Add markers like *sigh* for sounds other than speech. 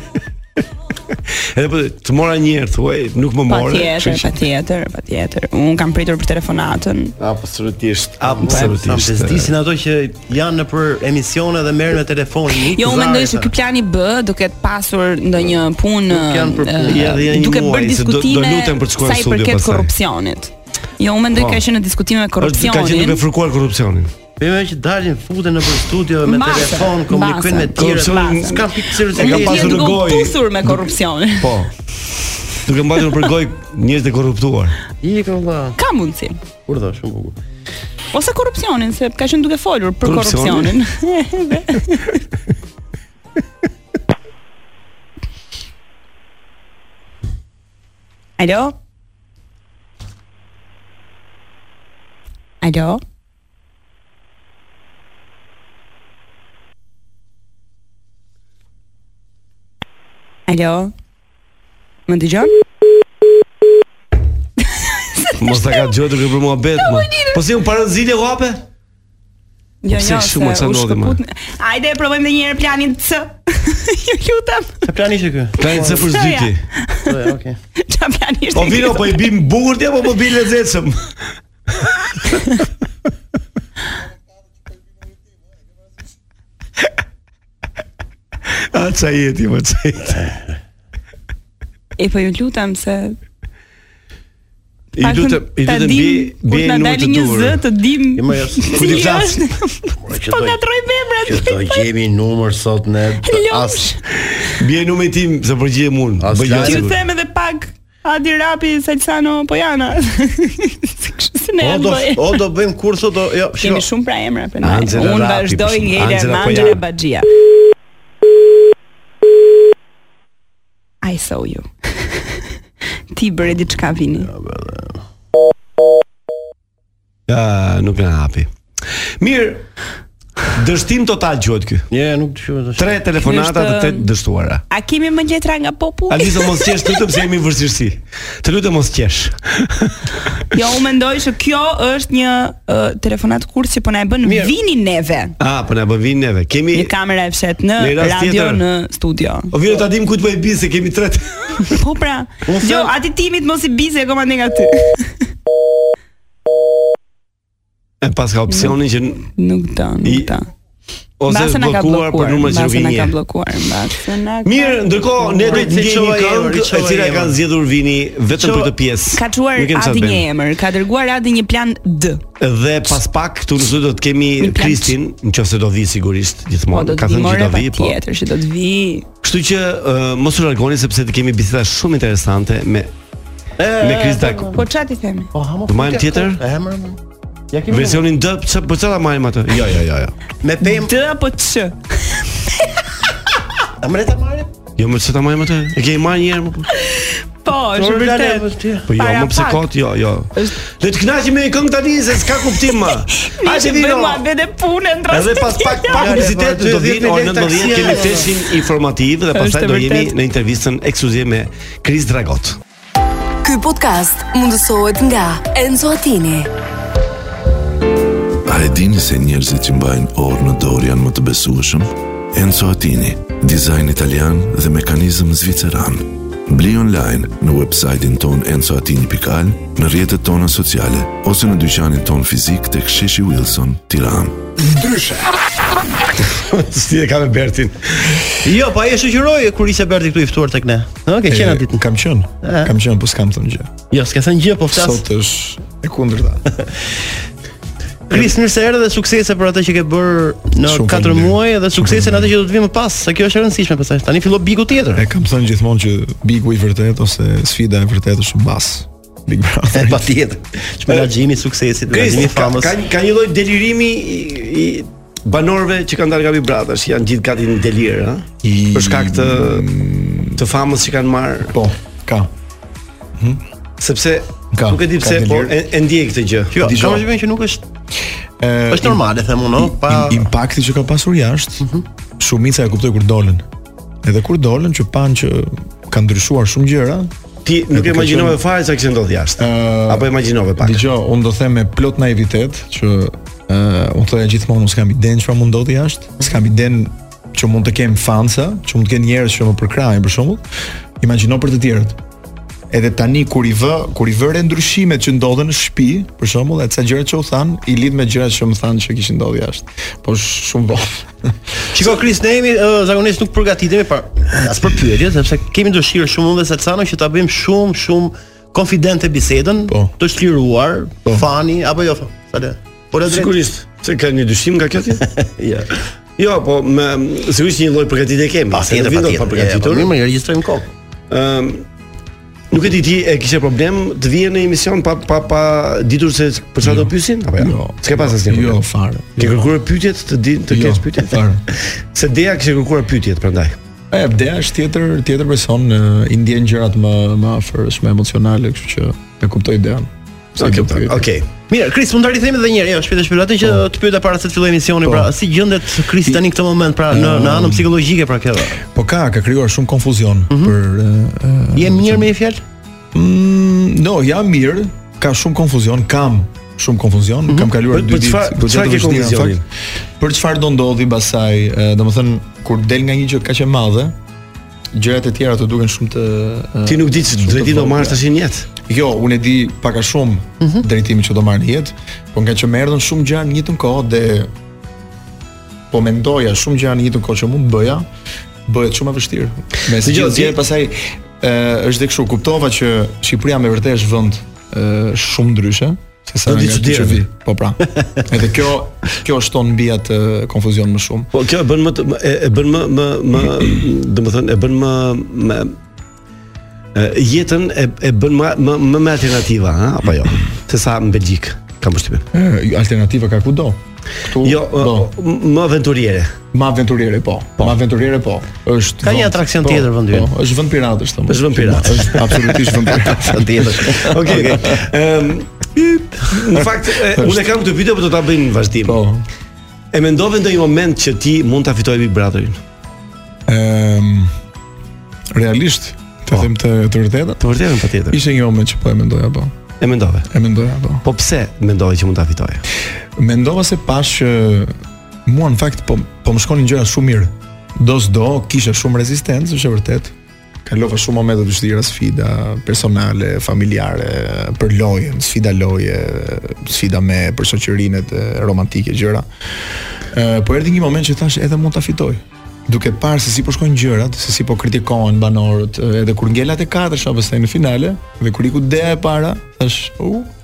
Edhe po të mora një herë thuaj, nuk më Pa morë. tjetër, pa tjetër, pa tjetër. Unë kam pritur për telefonatën. Ah, Absolutisht. Absolutisht. Absolutisht. Bezdisin ato që janë në për emisione dhe merren me telefonin. Jo, unë mendoj se ky plani B duke të pasur ndonjë punë Nuk janë për- eh, ja, dhe janë një duke muaj, bërë se do- do diskutime lutem për të shkuar në sa i studio përket pastaj. korrupsionit. Jo, unë mendoj Po. ka qenë në diskutime me Është ka qenë korrupsionin. duke fërkuar korrupsionin. Bemë që dalin futen nëpër studio me Masën, telefon, komunikojnë me masën, tjerë. masën. S'kan pikë seriozisht E e ka ka Ti je pasur pasur. në duke u gojë. pusur me korrupsionin. Po. Duke mbajtur për gojë njerëz të korruptuar. Ik valla. Ka mundësi. Urdhë shumë bukur. Ose korrupsionin, se ka qenë duke folur për Korrupsionin? korrupsionin. *laughs* Alo? Alo? Alo? Më dëgjon? Po, Mos ta ka dëgjuar duke për muhabet më. Po si un parazitje u hape? Jo, pse jo, shumë se e ca u ndodhi, ma? shkëput- Hajde e provojmë edhe një herë planin C. *laughs* Ju lutem. Çfarë plani ishte *laughs* ky? Plani se përzyti. Po, okay. Çfarë plani ishte? Po vino, po i bim bukur ti apo po bim lezetshëm? A ça jeti, më ça jeti. E po ju lutem se I lutem, i lutem bi bi në numër të një dur. zë të dim. Jo, më jashtë. Kur ti cili flas, është. Po ta troj Që vemrat. do gjemi numër sot ne të as Lomsh. bie numri tim se përgjigjem unë. As Bëj lajm. gjë. Ju sigur. them edhe pak Adi Rapi, Salsano, Pojana. Se *laughs* Kështu si ne O janë po, do bëjë. o do bëjmë kurso do jo, shiko. Kemi shumë pra emra prandaj. Angela Unë Rapi, vazhdoj për shumë. ngele Angela po me Pojana. Angela Baxhia. I saw you. Ti bëre diçka vini. Ja, nuk na hapi. Mirë. Dështim total quhet ky. Je, nuk dëgjova tash. Tre telefonata Është- të tre dështuara. A kemi më letra nga populli? Aliza mos qesh, të lutem se jemi në vështirësi. Të lutem mos qesh. Jo, unë mendoj se kjo është një uh, telefonat kursi, po na e bën Mirë. vini neve. Ah, po na bën vinë neve. Kemi Një kamera e fshet në Në rast radio tjetër. në studio. O vjen ta dim ku të bëj bi se kemi tre. Po pra, Unë jo, them- ati timit mos i bize e komande nga ty. E pas ka opsionin që Nuk do, nuk I- do. ose Mbase është na ka bllokuar për numra që nuk i mbase na ka njeh. bllokuar, mbase na ka. Mirë, ndërkohë ne do Rit, të gjejmë një riqoj këngë emër, e cila riqoj ka emër. zgjedhur Vini vetëm Riqoj- për këtë pjesë. Ka çuar Nuk kemi sa Adi të një bëjmë. emër, ka dërguar Adi një plan D. Dhe pas pak këtu në studio do të kemi Një plan- Kristin, nëse do vi sigurisht Po do gjithmonë. të Ka vi thënë që more do vi, po. patjetër që do të vi. Kështu që ë, mos u largoni sepse të kemi biseda shumë interesante me me Kristak. Po çfarë ti themi? Po hamo. Do marrim tjetër? Emër. Ja kemi. Versionin D, pse po çfarë ta marrim atë? Jo, jo, jo, jo. Me pem. D po, apo C? Amre ta marrim. Jo, më çfarë ta marrim atë? E kemi marrë një herë më. po. Po, është vërtet. Po jo, Para më pse pak. kot, jo, jo. Le të kënaqemi me një këngë tani se s'ka kuptim *laughs* më. Hajde Hajde vino. bëjmë muhabet e punën Edhe drastik. pas pak pak Ja, publicitet po, do 10 vinë orë 19 lekë kemi taksia. feshin informativ dhe pastaj Është do jemi vërtet. në intervistën ekskluzive me Kris Dragot. Ky podcast mundësohet nga Enzo Attini. A e dini se njerëzit që mbajnë orë në dorë janë më të besueshëm? Enzo Attini, dizajn italian dhe mekanizëm zviceran. Bli online në websajtin ton enzoatini.al, në rjetët tona sociale, ose në dyqanin ton fizik të ksheshi Wilson, tiran. Si e ka me Bertin. Jo, po ai e shoqëroi kur ishte Berti këtu i ftuar tek ne. Ëh, ke qenë atë ditën. Kam qen. Kam qen, po s'kam thënë gjë. Jo, s'ka thënë gjë, po flas. Sot është e kundërta. *laughs* Kris, mirë se erdhe dhe suksese për atë që ke bër në Shumë 4 faleminderit. muaj dhe Shumë suksese në atë që do të vi më pas, se kjo është e rëndësishme pastaj. Tani fillo biku tjetër. E kam thënë gjithmonë që bigu i vërtet ose sfida e vërtet është mbas Big E Brother. patjetër. Menaxhimi i suksesit, Kris, menaxhimi i ka, famës. ka, ka një lloj delirimi i, i banorëve që kanë dalë nga Big Brother, që janë gjithë gati në delir, ha? I- Për shkak të të famës që kanë marrë, Po, ka. sepse Ka, nuk e di ka pse, po delir. e, e ndjej këtë gjë. Jo, Dizho. kam vështirë që nuk është E, është normale them unë, no? i- pa Mhm. i- impakti që ka pasur jashtë, shumica e kuptoi kur dolën. Edhe kur dolën që panë që kanë ndryshuar shumë gjëra, Ti nuk ka e imagjinove qenë- fare çka kishte ndodhur jashtë. Ë, Apo imagjinove pak. Dgjoj, unë do them me plot naivitet që uh, unë thoya gjithmonë unë s'kam iden çfarë mund ndodhi jashtë, s'kam iden që mund të kem fansa, që mund të kenë njerëz që më përkrahin për shembull. Imagjino për të tjerët. Edhe tani kur i vë, kur i vëre ndryshimet që ndodhen në shtëpi, për shembull, atë sa gjëra që u than, i lidh me gjërat që më thanë që kishin ndodhur jashtë. Po sh- shumë vonë. Shiko Kris, ne jemi ë, zakonisht nuk përgatitemi për as për pyetje, sepse kemi dëshirë shumë unë dhe Salsano që ta bëjmë shumë shumë konfidente bisedën, Po. të shliruar, fani apo jo. fa- Sale. Po le drejt. Sigurisht, se ka një dyshim nga kjo ti? Ja. Jo, po me sigurisht një lloj përgatitje kemi. Pa se tjetër, nuk pa vjen dot tjetër. pa përgatitur. Përgatitur, po, mirë, më regjistrojmë kokë. Ëm Ehm, Nuk e di ti e kishe problem të vije në emision pa pa pa ditur se për çfarë do pyesin apo *laughs* jo? S'ke pas asnjë Jo, problem. fare. Ke kërkuar pyetjet të di të kesh pyetje? fare. Se Dea kishte kërkuar pyetjet prandaj. E, Bdea është tjetër, tjetër person, ë, i ndjen gjërat më më afër, është më emocionale, kështu që e kuptoj idean. Sa Okej. po, Okej. Mirë, Kris, mund ta rithemi edhe një herë, jo, shpejt e shpejt atë që Po. të pyeta para se të fillojë emisioni, pra si gjendet Kris tani në këtë moment, pra në në anën psikologjike pra kjo. Po ka, ka krijuar shumë konfuzion për ë, ë, Je mirë me një fjalë? mm, no, jam mirë, ka shumë konfuzion, kam shumë konfuzion. Mm -hmm. Kam kaluar Për- dy për ditë çfarë- goxha çfarë të ke vështira, në konfuzionin? fakt. Për çfarë do ndodhi pasaj, e, domethënë kur del nga një gjë kaq e madhe, gjërat e tjera të duken shumë të e, Ti nuk di që shumë të drejtin do vogla. marrësh tash në jetë. Jo, unë e di pak a shumë drejtimin që do marr në jetë, por nga që më erdhën shumë gjëra në një të kohë dhe po mendoja shumë gjëra në një të kohë që mund bëja, bëhet shumë e vështirë. Me si Dgjoj, gjithë gjë ti- pasaj ë është dhe kështu, kuptova që Shqipëria me vërtet është vend ë shumë ndryshe se sa Do t'i nga çuditësh. që vi. Po pra. Edhe kjo kjo shton mbi atë konfuzion më shumë. Po kjo e bën më të, më- e, e bën më më më *clears throat* domethënë e bën më më e, jetën e, e bën më më më me alternativa, ha, apo jo? Se sa në Belgjik kam përshtypjen. Ë, alternativa ka kudo. Ktu Jo, e, më aventuriere. Më aventuriere po. Më aventuriere po. Është Ka një vend. atraksion Po, tjetër vendi ynë. Po, është vend piratësh thonë. Është vend piratë. Është absolutisht vend piratë. tjetër. *laughs* Okej. Ëm në fakt e, unë e kam këtë pyetje, por do ta bëjmë në vazhdim. Po. E mendove ndonjë moment që ti mund ta fitoje Big Brotherin? Ëm Ehm, realisht të them të të vërtetën. Të vërtetën patjetër. Ishte një moment që po e mendoja po. E mendove. E mendoja po. Po pse mendove që mund ta fitoje? Mendova se pash që mua në fakt po po më shkonin gjëra shumë mirë. Do s'do kisha shumë rezistencë, është e vërtet. Kalova shumë momente të vështira sfida personale, familjare, për lojën, sfida loje, sfida me për shoqërinë e romantike gjëra. Ë, po erdhi një moment që thash edhe mund ta fitoj. Duke parë se si po shkojnë gjërat, se si po kritikohen banorët, ë, edhe kur ngelat e katërsha pastaj në finale, dhe kur iku dea e para, thash, u,